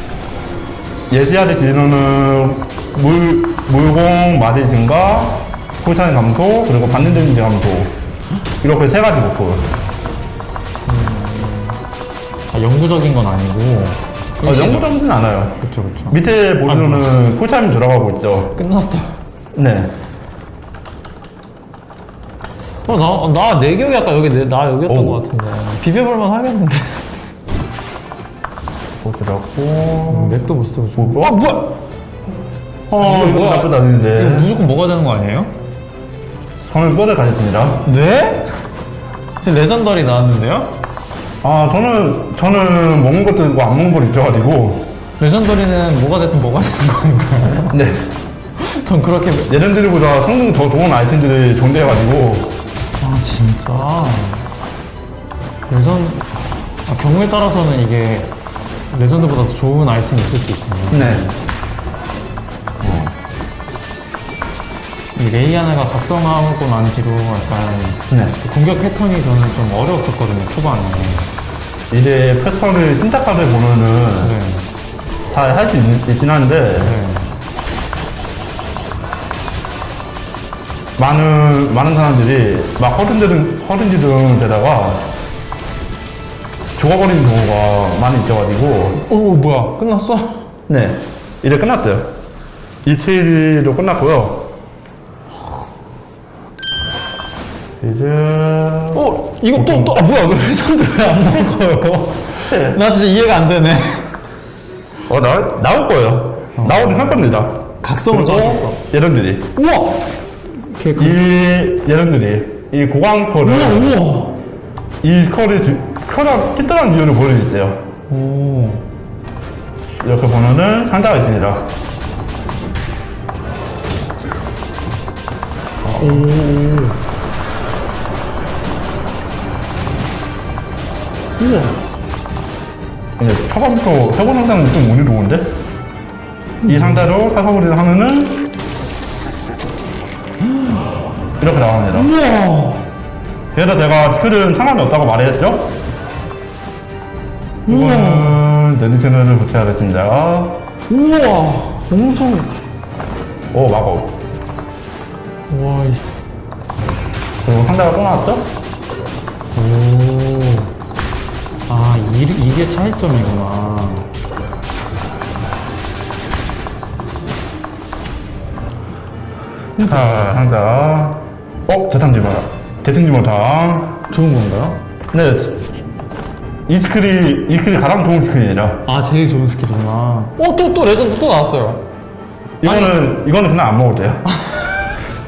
예시하리 기준은 물, 물공 마디 증가, 쿨타임 감소, 그리고 받는 데미지 감소. 이렇게 세 가지 버프. 아, 영구적인 건 아니고. 어, 영구적이진 않아요. 그쵸, 그쵸. 밑에 보시면은 쿨타임 들어가고 있죠. 끝났어. 네. 어, 나, 어, 나, 내 기억이 아까 여기, 내- 나 여기였던 오. 것 같은데. 비벼볼만 하겠는데. 보시라고. 맵도 못 쓰고. 좀- 뭐? 아, 뭐야! 어, 이거 이거 뭐야? 나쁘지 이거 않은데. 무조건 먹어야 되는 거 아니에요? 저는 뼈를 가졌습니다. 네? 지금 레전더리 나왔는데요? 아, 저는, 저는 먹는 것도 있고 안 먹는 것도 있어가지고. 레전더리는 뭐가 됐든 뭐가 되는 거니까요. 네. 전 그렇게. 예전들보다 성능 더 좋은 아이템들이 존재해가지고. 아, 진짜. 레전, 아, 경우에 따라서는 이게 레전드보다 더 좋은 아이템이 있을 수 있군요. 네. 이 레이아나가 각성하고 난 뒤로 약간 네. 공격 패턴이 저는 좀 어려웠었거든요, 초반에. 이제 패턴을 신작가들 보면은 네. 잘할수 있긴 한데 네. 많은 많은 사람들이 막 허든지든 허든지든 데다가 죽어버리는 경우가 많이 있어가지고 오, 뭐야. 끝났어? 네 이제 끝났어요. 2트로 끝났고요. 이제 어, 이거 또, 또, 아, 뭐야. 왜 레전드 왜안 먹어요? 나 진짜 이해가 안 되네. 어 나, 나올 거예요. 나오긴 할 겁니다. 각성을 그리고 떠났어. 얘네들이 우와! 걔 그, 이 얘네들이 이 고강 컬을 우와! 이 컬이 컬한 특별한 이유를 보여주세요. 오. 이렇게 보면은 상자가 있습니다. 우와. 이제 초반부터 해본 상자는 좀 운이 좋은데? 이 상자로 사서부리를 하면은 이렇게 나갑니다. 우와! 그래서 제가 스킬은 상관이 없다고 말했죠? 이거는 네드캐널을 붙여야겠습니다. 우와! 엄청. 오, 마법. 와, 이. 그리고 상자가 또 나왔죠? 오. 아, 이, 이게 차이점이구나. 자, 상자. 어, 대탕지마. 대탕지마탕. 좋은 건가요? 네. 이 스킬이, 이 스킬이 가장 좋은 스킬이에요. 아, 제일 좋은 스킬이구나. 어, 또, 또 레전드 또 나왔어요. 이거는, 이거는 그냥 안 먹어도 돼요.